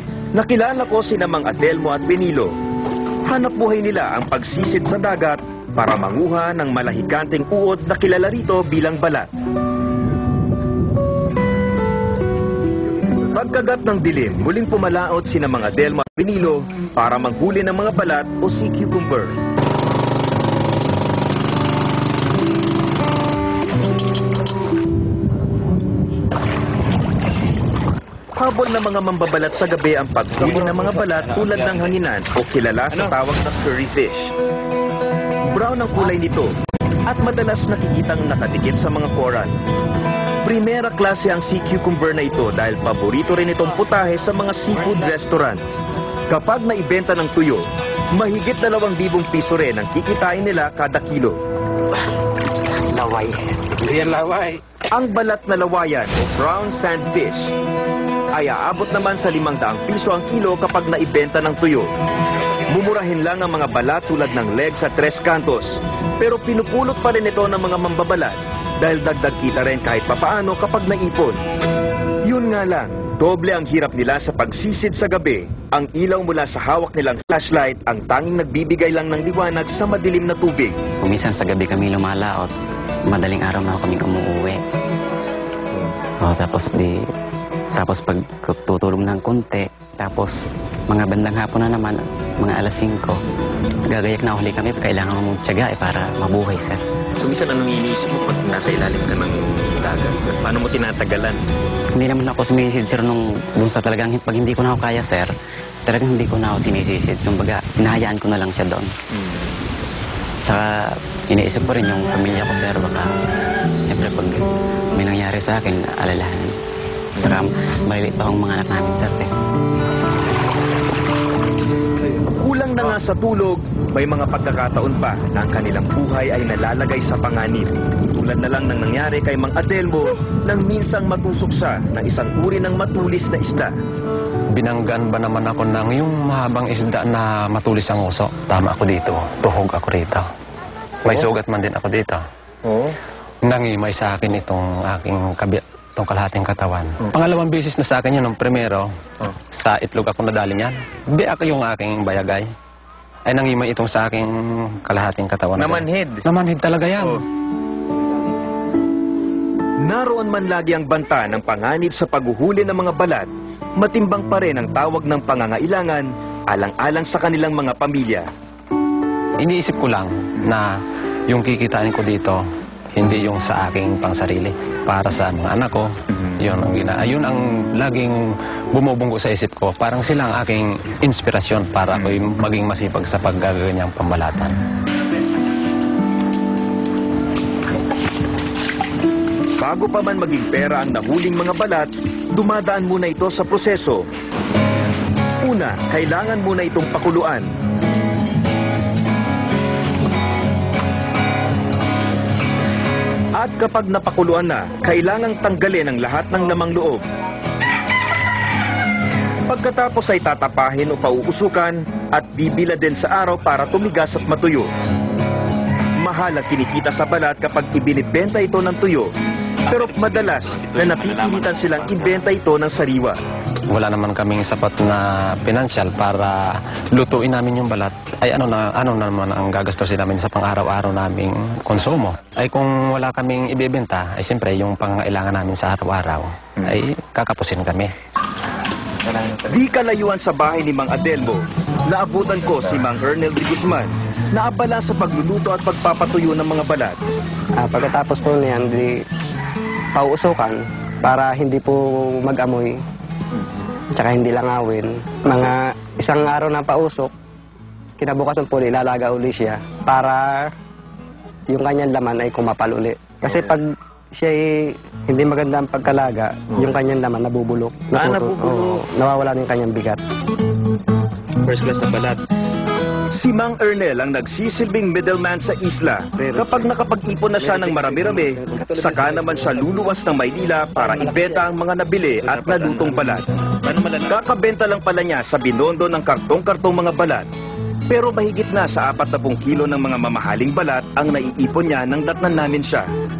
Nakilala ko si Namang Adelmo at Benilo. Hanap buhay nila ang pagsisid sa dagat para manguha ng malahiganteng uod na kilala rito bilang balat. Pagkagat ng dilim, muling pumalaot si Namang Adelmo at Benilo para manghuli ng mga balat o sea cucumber. Ng mga mambabalat sa gabi ang paghuli ng mga balat tulad ng hanginan o kilala sa tawag na curry fish. Brown ang kulay nito at madalas nakikitang nakadikit sa mga koral. Primera klase ang sea cucumber na ito dahil paborito rin itong putahe sa mga seafood restaurant. Kapag naibenta ng tuyo, mahigit 2,000 piso rin ang kikitain nila kada kilo. Laway. Yan laway. Ang balat na lawayan o brown sandfish ay aabot naman sa 500 piso ang kilo kapag naibenta ng tuyo. Mumurahin lang ang mga balat tulad ng legs at tres cantos, pero pinupulot pa rin ito ng mga mambabalat dahil dagdag kita rin kahit papaano kapag naipon. Yun nga lang, doble ang hirap nila sa pagsisid sa gabi. Ang ilaw mula sa hawak nilang flashlight ang tanging nagbibigay lang ng liwanag sa madilim na tubig. Kumisan sa gabi kami lumalaot. Madaling araw na kami umuwi. Oh, tapos di tapos pag tutulog ng konti, tapos mga bandang hapon na naman, mga alas 5, gagayak na huli kami, kailangan mo magtyaga eh, para mabuhay, sir. So, minsan anong iniisip mo pag nasa ilalim ka ng dagat? Paano mo tinatagalan? Hindi naman ako sumisid, sir, nung dun sa talagang pag hindi ko na ako kaya, sir, talagang hindi ko na ako sinisisid. Kumbaga, hinahayaan ko na lang siya doon. Tsaka, iniisip ko rin yung pamilya ko, sir, baka, siyempre, pag may nangyari sa akin, alalahan. Saka, maliliit pa akong mga anak namin, sir, eh. Kulang na nga sa tulog, may mga pagkakataon pa na ang kanilang buhay ay nalalagay sa panganib. Tulad na lang ng nangyari kay Mang Adelmo nang minsang matusok siya ng isang uri ng matulis na isda. Binanggan ba naman ako ng yung mahabang isda na matulis ang uso? Tama ako dito. Tuhog ako rito. May sugat man din ako dito. Oo. Nangimay sa akin itong aking kabi itong kalahating katawan. Pangalawang beses na sa akin yun, nung primero, sa itlog ako nadali niyan. Di ako yung aking bayagay. Ay nangimay itong sa aking kalahating katawan. na Namanhid. dali. Namanhid talaga yan. Oh. Naroon man lagi ang banta ng panganib sa paghuhuli ng mga balat, matimbang pa rin ang tawag ng pangangailangan alang-alang sa kanilang mga pamilya. Iniisip ko lang na yung kikitain ko dito, hindi yung sa aking pangsarili. Para sa mga anak ko, yun ang gina yun ang laging bumubunggo sa isip ko. Parang sila ang aking inspirasyon para ako'y maging masipag sa paggaganyang pambalatan. Bago pa man maging pera ang nahuling mga balat, dumadaan muna ito sa proseso. Una, kailangan muna itong pakuluan. At kapag napakuluan na, kailangang tanggalin ang lahat ng lamang loob. Pagkatapos ay tatapahin o pauusukan at bibila din sa araw para tumigas at matuyo. Mahal ang kinikita sa balat kapag ibinibenta ito ng tuyo. Pero madalas na napipilitan silang ibenta ito ng sariwa. Wala naman kaming sapat na pinansyal para lutuin namin yung balat. Ay ano na ano naman ang gagastusin namin sa pang-araw-araw naming konsumo. Ay kung wala kaming ibebenta, ay siyempre yung pangailangan namin sa araw-araw ay kakapusin kami. Di kalayuan sa bahay ni Mang Adelmo, naabutan ko si Mang Ernel de Guzman na abala sa pagluluto at pagpapatuyo ng mga balat. Ah, pagkatapos po niyan, di pauusukan para hindi po mag-amoy tsaka hindi langawin. Mga isang araw na pausok, kinabukasan po ilalaga uli siya para yung kanyang laman ay kumapal uli. Kasi pag siya ay hindi maganda ang pagkalaga, yung kanyang laman nabubulok. Ah, nabubulok. oo, nawawala na yung kanyang bigat. First class na balat. Si Mang Ernel ang nagsisilbing middleman sa isla. Kapag nakapag-ipon na siya ng marami-rami, saka naman siya luluwas ng Maynila para ibenta ang mga nabili at nalutong balat. Kakabenta lang pala niya sa binondo ng kartong-kartong mga balat. Pero mahigit na sa 40 kilo ng mga mamahaling balat ang naiipon niya nang datnan namin siya.